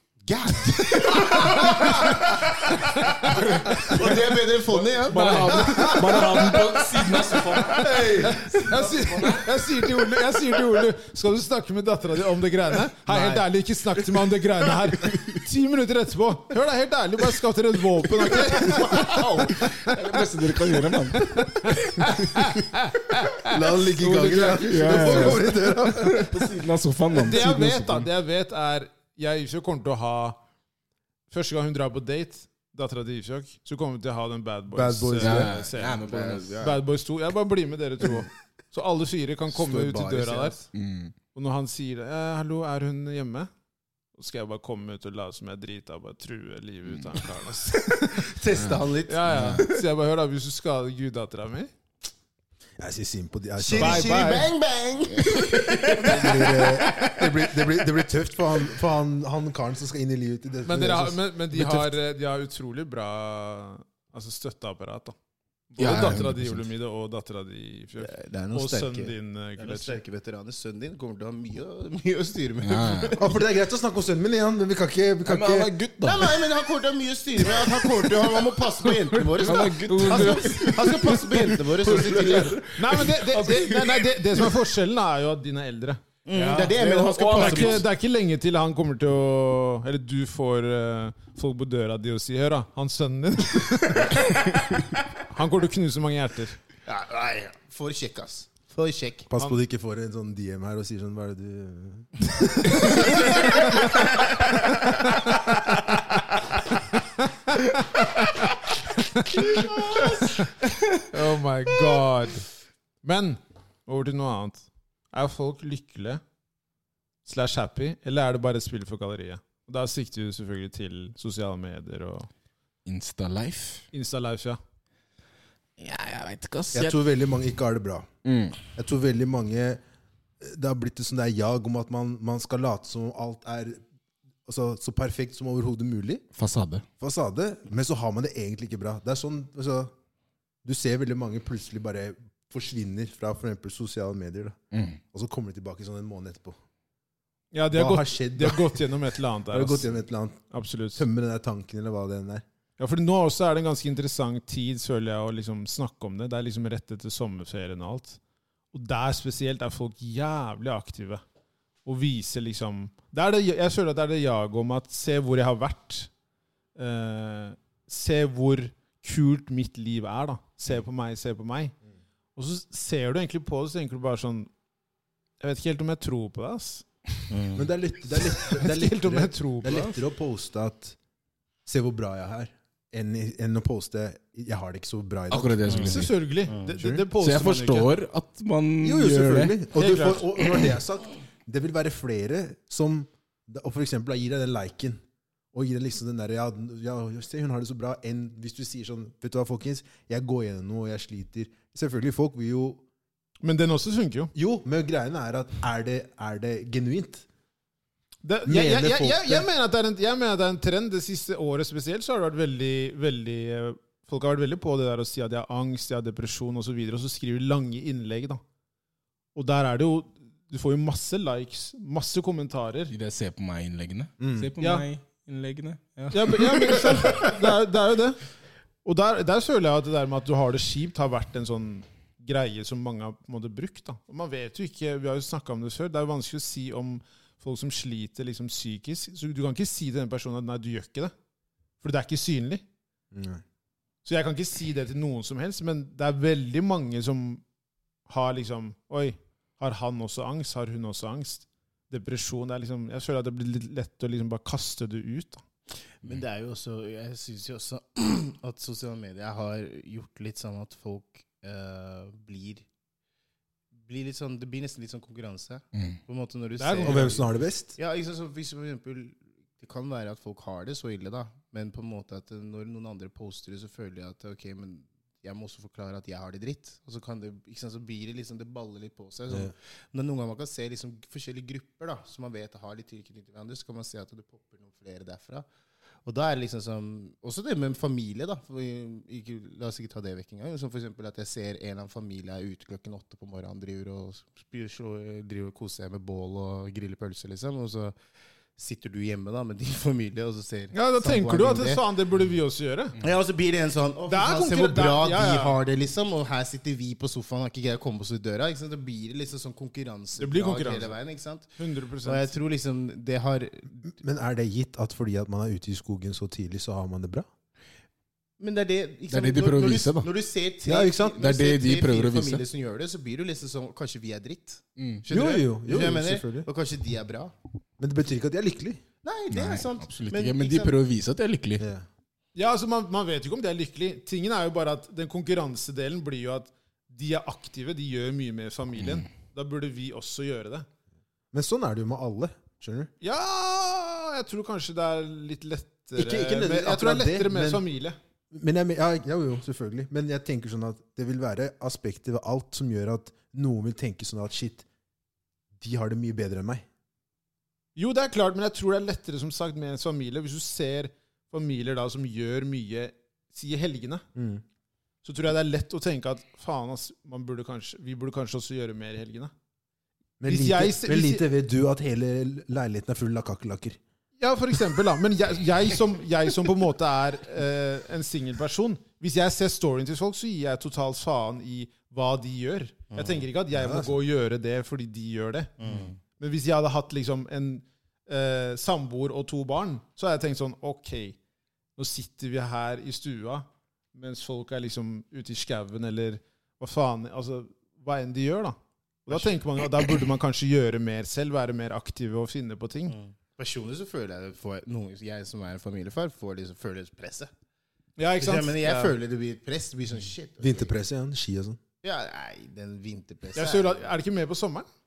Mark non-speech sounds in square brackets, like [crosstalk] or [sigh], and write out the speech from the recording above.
[laughs] Og det er bedre enn fondet, ja. Bare ha den, bare ha den på siden av sofaen. Jeg sier, jeg sier til Ole, jeg sier til Ole Skal du snakke med dattera di om det greiene? Hei, helt ærlig, ikke snakk til meg om det greiene her. Ti minutter etterpå. Hør da, helt ærlig, bare skaff dere et våpen. ok? Det er det beste dere kan gjøre, mann. La den ligge i gangen. Ja. På siden av sofaen, mann. Det jeg vet, da, det jeg vet er Jeg Ifjok kommer til å ha Første gang hun drar på date, dattera til Ifjok, så kommer hun til å ha den Bad Bad Boys, ja, Boys-serien. Jeg er med på det. Bad Boys 2. Jeg bare blir med dere to òg. Så alle fire kan komme Står ut i bare i døra der. siden, Mm. Og når han sier eh, 'hallo, er hun hjemme', så skal jeg bare komme ut og late som jeg er drita og bare true livet ut av han karen. ass. [laughs] Teste han litt. Ja, ja. Så jeg bare hør da, hvis du skader guddattera mi Jeg sier synd på de. jeg Shitty, sier- Bye, shitty, bye. bang, bang. Det blir, eh, det blir, det blir, det blir tøft for, han, for han, han karen som skal inn i livet til dette. Men, dere har, Jesus. men, men de, Det blir har, de har utrolig bra Altså støtteapparat, da. Ja, Både ja, dattera di i 100%. Julemide og dattera di i Det Fjørk. er- det er noen Og sønnen sterke, din, det eh, er noen Gullet. sterke veteraner. Sønnen din kommer til å ha mye, å- mye å styre med. Ja, for det er greit å snakke om sønnen min igjen, men vi kan ikke, vi Ja, kan men han ikke er gutt, da. Nei, nei, men han kommer til å ha mye å styre med. Han, kommer til å, han må passe på jentene våre. så- Han skal, han skal passe på jentene våre. Så de til, Nei, men det, [laughs] det, Altså, det, nei, nei, det, det som er forskjellen, er jo at dine er eldre. Mm, det er det jeg mener. Han skal Det passe Eh, er, ikke, det er ikke lenge til han kommer til å Eller du får eh, folk på døra di og sier 'Hør, da. Han sønnen din [laughs] Han kommer til å knuse mange hjerter. Ja, nei, for kjekk, ass. For kjekk. Pass på du ikke får en sånn DM her og sier sånn Hva er det du Oh my god. Men over til noe annet. Er folk lykkelige slash happy, eller er det bare spill for galleriet? Og Da sikter du selvfølgelig til sosiale medier og Insta-life? Insta-life, ja. Ja, jeg veit ikke, ass. Jeg tror veldig mange ikke har det bra. Mm. Jeg tror veldig mange Det har blitt et sånt der jag om at man, man skal late som alt er altså, så perfekt som overhodet mulig. Fasade. Fasade. Men så har man det egentlig ikke bra. Det er sånn altså, Du ser veldig mange plutselig bare forsvinner fra f.eks. sosiale medier. Da. Mm. Og så kommer de tilbake sånn en måned etterpå. Ja, de har, Hva har gått, skjedd? de Da? har gått gjennom et eller annet Har der. du gått ass. gjennom et eller annet? Absolutt. Tømme den der tanken, eller hva det enn er. Ja, for nå også er det en ganske interessant tid, føler jeg, å liksom snakke om det. Det er liksom rett etter sommerferien og alt. Og der spesielt er folk jævlig aktive. Og viser liksom det er det, Jeg føler at det er det jaget om at se hvor jeg har vært. Eh, se hvor kult mitt liv er, da. Se på meg, se på meg. Og så ser du egentlig på det, så tenker du bare sånn Jeg vet ikke helt om jeg tror på det, ass. Mm. Men det er, lett, det, er lett, det, [laughs] er Ikke helt om jeg lettere, tror på det er det. ass. lettere å poste at 'se hvor bra jeg er', enn, i- enn å poste 'jeg har det ikke så bra i dag'. Akkurat det jeg skulle si. Selvfølgelig. Det, det, det påstår man jo Så jeg ikke. forstår at man Jo, jo, gjør det. selvfølgelig. Og, Helt du får, og når det er sagt, det vil være flere som og for eksempel da gir deg den liken. Og gir deg liksom den der, ja, ja, se, hun har det så bra, enn hvis du sier sånn Vet du hva, folkens, jeg går gjennom noe, og jeg sliter. Selvfølgelig, folk vil jo Men den også funker jo. Jo, men greien er at er det, er det genuint? Det, jeg, Mener jeg, jeg, folk jeg, det? jeg, mener at det er en, jeg mener at det er en trend. Det siste året spesielt så har det vært veldig, veldig eh, Folk har vært veldig på det der å si at de har angst, de har depresjon osv., og, så videre, og så skriver de lange innlegg. da. Og der er det jo Du får jo masse likes, masse kommentarer. De der se på meg-innleggene. Se på Ja. meg-innleggene. Ja. Ja, men, ja, men ikke sant? det, er, det er jo det. Og der, der føler jeg at det der med at du har det kjipt, har vært en sånn greie som mange har på en måte brukt. da. Og man vet jo ikke, Vi har jo snakka om det før. Det er jo vanskelig å si om folk som sliter liksom psykisk. så Du kan ikke si til den personen at nei, du gjør ikke det. For det er ikke synlig. Mm. Så jeg kan ikke si det til noen som helst, men det er veldig mange som har liksom Oi, har han også angst? Har hun også angst? Depresjon det er liksom, Jeg føler at det blir litt lett å liksom bare kaste det ut. da. Men det er jo også Jeg syns jo også [clears throat] at sosiale medier har gjort litt sånn at folk eh, blir blir litt sånn, Det blir nesten litt sånn konkurranse. Mm. På en måte når du Det er ser noe- Og hvem som har det best? Ja, ikke sant, så hvis for eksempel, Det kan være at folk har det så ille, da, men på en måte at eh, når noen andre poster det, så føler jeg at ok, men jeg må også forklare at jeg har det dritt. Og så, kan det, ikke sant, så blir det liksom, det baller litt på seg. Sånn. Men noen ganger man kan se liksom forskjellige grupper da, som man vet har litt tilknytning til hverandre, så kan man se at det popper noen flere derfra. Og da er det liksom som, Også det med familie, da. For vi- ikke, la oss ikke ta det vekk engang. Som for eksempel at jeg ser en eller annen familie er ute klokken åtte på morgenen driver og spyr, slår, driver og koser seg med bål og griller pølser, liksom. Og så sitter du hjemme da med din [laughs] familie, og så ser Ja, Da tenker du at samboeren din faen, det burde vi også gjøre. ja, og så blir det en sånn Å, fy Det er faen, se hvor konkurran- bra det er- ja, de ja. har det, liksom. Og her sitter vi på sofaen og har ikke greid å komme oss ut døra. Ikke sant? Da blir det liksom sånn konkurranse Det blir konkurranse. hele veien. Ikke sant? 100 Og jeg tror liksom det har Men er det gitt at fordi at man er ute i skogen så tidlig, så har man det bra? Men det er det ikke sant? Det er det de Når- prøver å når du- vise, da. Når du ser tre, Ja, ikke sant? når Det er du ser det de tre, prøver fire å vise. familier som gjør det, så blir du liksom sånn Kanskje vi er dritt? Mm. Skjønner Jo, du? jo, Skjønner du jo, hva jeg mener? selvfølgelig. Og kanskje de er bra? Men det betyr ikke at de er lykkelige. Nei, det er sant. Absolutt ikke. Men de sant? prøver å vise at de er lykkelige. Ja. Ja, altså man, man vet jo ikke om det er lykkelig. Tingen er jo bare at Den konkurransedelen blir jo at de er aktive, de gjør mye med familien. Mm. Da burde vi også gjøre det. Men sånn er det jo med alle. Skjønner du? Ja, jeg tror kanskje det er litt lettere Ikke- ikke med, Jeg tror nødvendigvis det er akkurat det, lettere med men- familie. Men jeg, men- ja, ja, jo, selvfølgelig. Men jeg tenker sånn at det vil være aspekter ved alt som gjør at noen vil tenke sånn at shit, de har det mye bedre enn meg. Jo, det er klart, men jeg tror det er lettere som sagt med en familie. Hvis du ser familier da som gjør mye sier helgene, Mm. så tror jeg det er lett å tenke at faen, ass, man burde kanskje, vi burde kanskje også gjøre mer i helgene. Men Hvis lite, jeg s- men hvis lite vet du at hele leiligheten er full av kakerlakker. Ja, for eksempel, da. Men jeg, jeg, som, jeg som på en måte er eh, en singel person Hvis jeg ser storyen til folk, så gir jeg totalt faen i hva de gjør. Jeg tenker ikke at jeg må gå og gjøre det fordi de gjør det. Men hvis jeg hadde hatt liksom en eh, samboer og to barn, så hadde jeg tenkt sånn Ok, nå sitter vi her i stua mens folk er liksom ute i skauen, eller hva faen Altså, hva enn de gjør, da. Og da tenker man at da burde man kanskje gjøre mer selv, være mer aktive og finne på ting. Personlig så føler jeg det får, noen, jeg som er familiefar, får liksom, føler presset. Ja, ikke sant? Men jeg Ja. føler det blir et press. Det blir sånn shit. ok. Vinterpresse, ja. Ski og sånn. Ja, nei, den vinterpresset Jeg er- føler at, er det ikke med på sommeren?